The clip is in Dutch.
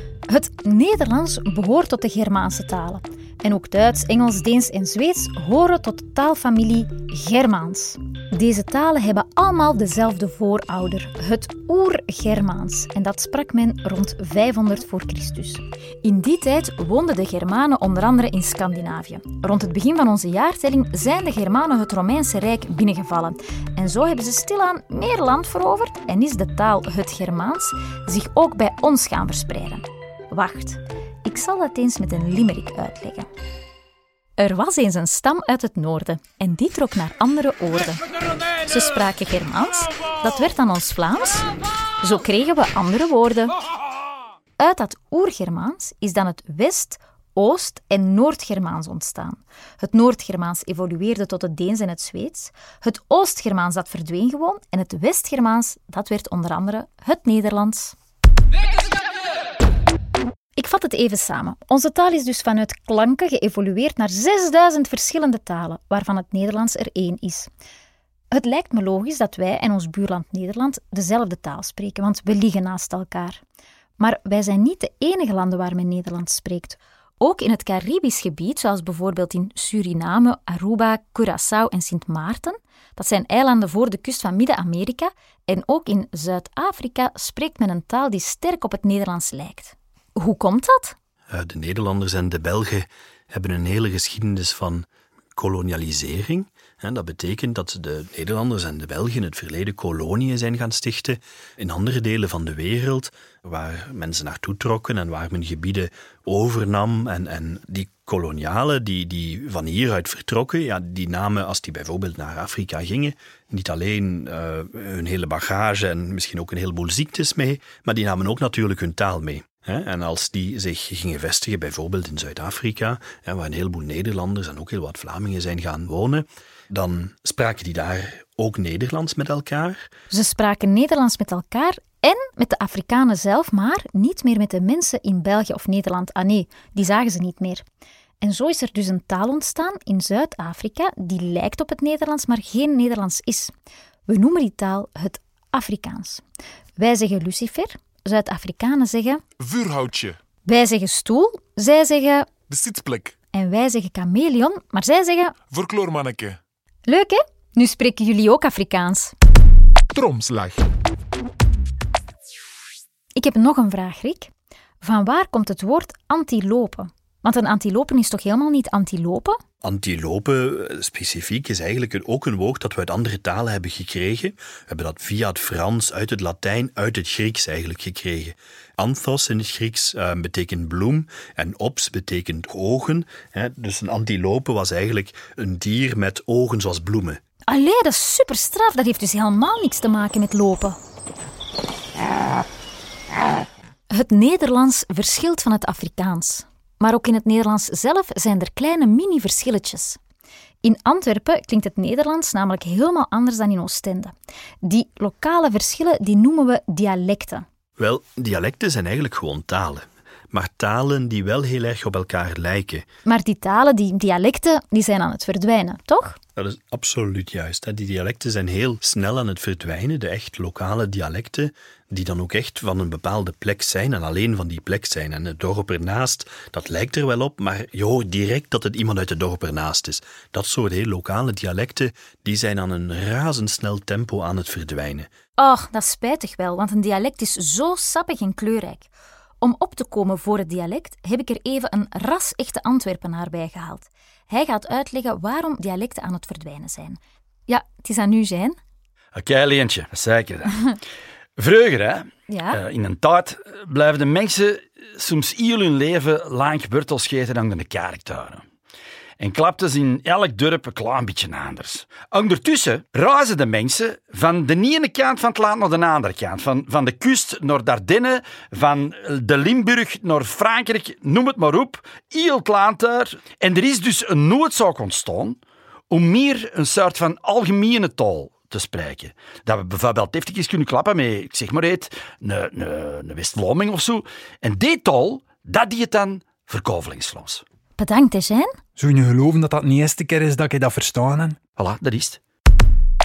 Het Nederlands behoort tot de Germaanse talen. En ook Duits, Engels, Deens en Zweeds horen tot de taalfamilie Germaans. Deze talen hebben allemaal dezelfde voorouder, het Oer-Germaans, en dat sprak men rond 500 voor Christus. In die tijd woonden de Germanen onder andere in Scandinavië. Rond het begin van onze jaartelling zijn de Germanen het Romeinse Rijk binnengevallen. En zo hebben ze stilaan meer land veroverd en is de taal het Germaans zich ook bij ons gaan verspreiden. Wacht, ik zal dat eens met een limerick uitleggen. Er was eens een stam uit het noorden en die trok naar andere oorden. Ze spraken Germaans, dat werd dan ons Vlaams. Zo kregen we andere woorden. Uit dat oer-Germaans is dan het West-, Oost- en Noord-Germaans ontstaan. Het Noord-Germaans evolueerde tot het Deens en het Zweeds. Het Oost-Germaans dat verdween gewoon en het West-Germaans dat werd onder andere het Nederlands. Ik vat het even samen. Onze taal is dus vanuit klanken geëvolueerd naar 6000 verschillende talen, waarvan het Nederlands er één is. Het lijkt me logisch dat wij en ons buurland Nederland dezelfde taal spreken, want we liggen naast elkaar. Maar wij zijn niet de enige landen waar men Nederlands spreekt. Ook in het Caribisch gebied, zoals bijvoorbeeld in Suriname, Aruba, Curaçao en Sint Maarten, dat zijn eilanden voor de kust van Midden-Amerika, en ook in Zuid-Afrika spreekt men een taal die sterk op het Nederlands lijkt. Hoe komt dat? Uh, de Nederlanders en de Belgen hebben een hele geschiedenis van kolonialisering. Dat betekent dat de Nederlanders en de Belgen in het verleden koloniën zijn gaan stichten in andere delen van de wereld, waar mensen naartoe trokken en waar men gebieden overnam. En, en die kolonialen die, die van hieruit vertrokken, ja, die namen, als die bijvoorbeeld naar Afrika gingen, niet alleen uh, hun hele bagage en misschien ook een heleboel ziektes mee, maar die namen ook natuurlijk hun taal mee. En als die zich gingen vestigen, bijvoorbeeld in Zuid-Afrika, waar een heleboel Nederlanders en ook heel wat Vlamingen zijn gaan wonen, dan spraken die daar ook Nederlands met elkaar. Ze spraken Nederlands met elkaar en met de Afrikanen zelf, maar niet meer met de mensen in België of Nederland. Ah nee, die zagen ze niet meer. En zo is er dus een taal ontstaan in Zuid-Afrika die lijkt op het Nederlands, maar geen Nederlands is. We noemen die taal het Afrikaans. Wij zeggen Lucifer, Zuid-Afrikanen zeggen... Vuurhoutje. Wij zeggen stoel, zij zeggen... De zitplek. En wij zeggen chameleon, maar zij zeggen... Verkloormanneke. Leuk, hè? Nu spreken jullie ook Afrikaans. Tromslag. Ik heb nog een vraag, Rick. Van waar komt het woord antilopen? Want een antilopen is toch helemaal niet antilopen? Antilope specifiek is eigenlijk ook een woord dat we uit andere talen hebben gekregen. We hebben dat via het Frans, uit het Latijn, uit het Grieks eigenlijk gekregen. Anthos in het Grieks uh, betekent bloem en ops betekent ogen. Hè. Dus een antilope was eigenlijk een dier met ogen zoals bloemen. Allee, dat is super straf. Dat heeft dus helemaal niks te maken met lopen. Het Nederlands verschilt van het Afrikaans. Maar ook in het Nederlands zelf zijn er kleine mini-verschilletjes. In Antwerpen klinkt het Nederlands namelijk helemaal anders dan in Oostende. Die lokale verschillen die noemen we dialecten. Wel, dialecten zijn eigenlijk gewoon talen. Maar talen die wel heel erg op elkaar lijken. Maar die talen, die dialecten, die zijn aan het verdwijnen, toch? Dat is absoluut juist. hè. Die dialecten zijn heel snel aan het verdwijnen. De echt lokale dialecten, die dan ook echt van een bepaalde plek zijn en alleen van die plek zijn. En het dorp ernaast, dat lijkt er wel op, maar je hoort direct dat het iemand uit het dorp ernaast is. Dat soort heel lokale dialecten, die zijn aan een razendsnel tempo aan het verdwijnen. Och, dat is spijtig wel, want een dialect is zo sappig en kleurrijk. Om op te komen voor het dialect heb ik er even een ras-echte Antwerpenaar bij gehaald. Hij gaat uitleggen waarom dialecten aan het verdwijnen zijn. Ja, het is aan u zijn. Oké, Leentje, dat zei ik er. Vroeger, hè, Ja? eh, in een tijd, eh, blijven de mensen soms heel hun leven lang wortels scheten aan de kerktuinen. En klapten ze in elk dorp een klein beetje anders. Ondertussen reizen de mensen van de ene kant van het land naar de andere kant. Van, van de kust naar de Ardennen, van de Limburg naar Frankrijk, noem het maar op. Heel het land daar. En er is dus een noodzaak ontstaan om meer een soort van algemene taal te spreken. Dat we bijvoorbeeld eventjes kunnen klappen met, ik zeg maar het, een, een, een West-Vlaming of zo. En die taal, dat die het dan verkovelingsvlams. Bedankt, hè, zijn. Zou je geloven dat dat de eerste keer is dat ik dat verstaan heb? Voilà, dat is het.